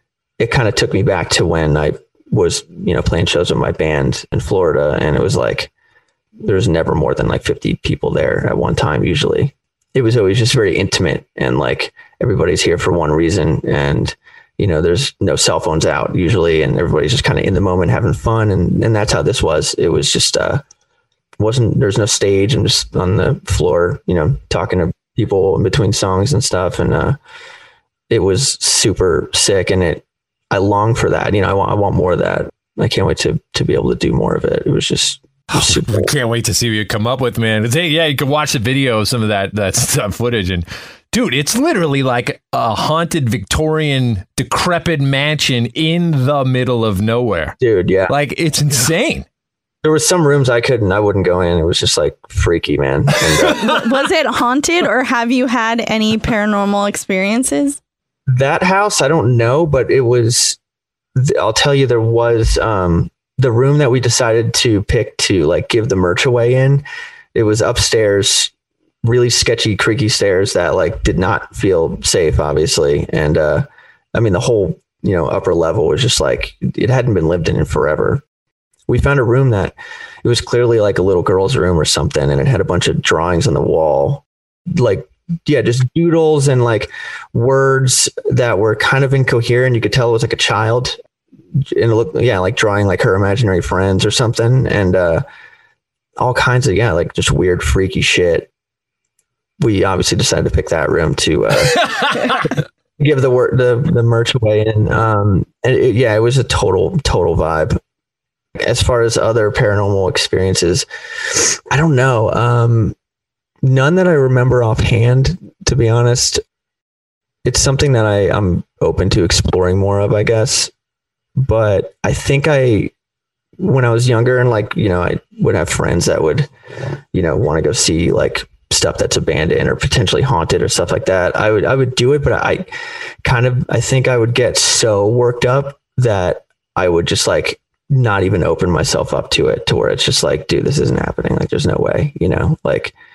it kind of took me back to when I was, you know, playing shows with my band in Florida. And it was like, there's never more than like 50 people there at one time, usually. It was always just very intimate and like everybody's here for one reason. And, you know, there's no cell phones out usually. And everybody's just kind of in the moment having fun. And, and that's how this was. It was just, uh, wasn't, there's no stage. I'm just on the floor, you know, talking to people in between songs and stuff. And, uh, it was super sick and it, I long for that. You know, I want I want more of that. I can't wait to to be able to do more of it. It was just was super I can't wait to see what you come up with, man. Hey, yeah, you can watch the video of some of that that stuff footage and dude, it's literally like a haunted Victorian decrepit mansion in the middle of nowhere. dude. Yeah, Like it's insane. there was some rooms I couldn't I wouldn't go in. It was just like freaky, man. And, uh, Was it haunted or have you had any paranormal experiences? that house I don't know, but it was. I'll tell you, there was um the room that we decided to pick to like give the merch away in. It was upstairs, really sketchy, creaky stairs that like did not feel safe, obviously, and uh, I mean the whole you know upper level was just like it hadn't been lived in in forever. We found a room that it was clearly like a little girl's room or something, and it had a bunch of drawings on the wall, like yeah, just doodles and like words that were kind of incoherent. You could tell it was like a child, and it looked yeah, like drawing like her imaginary friends or something, and uh, all kinds of yeah, like just weird, freaky shit. We obviously decided to pick that room to uh, give the word the the merch away, and um, and it, yeah, it was a total total vibe. As far as other paranormal experiences, I don't know. Um, none that I remember offhand, to be honest. It's something that I, I'm open to exploring more of, I guess. But I think I, when I was younger and like, you know, I would have friends that would, you know, want to go see like stuff that's abandoned or potentially haunted or stuff like that. I would, I would do it, but I kind of, I think I would get so worked up that I would just like not even open myself up to it to where it's just like, dude, this isn't happening. Like, there's no way, you know, like,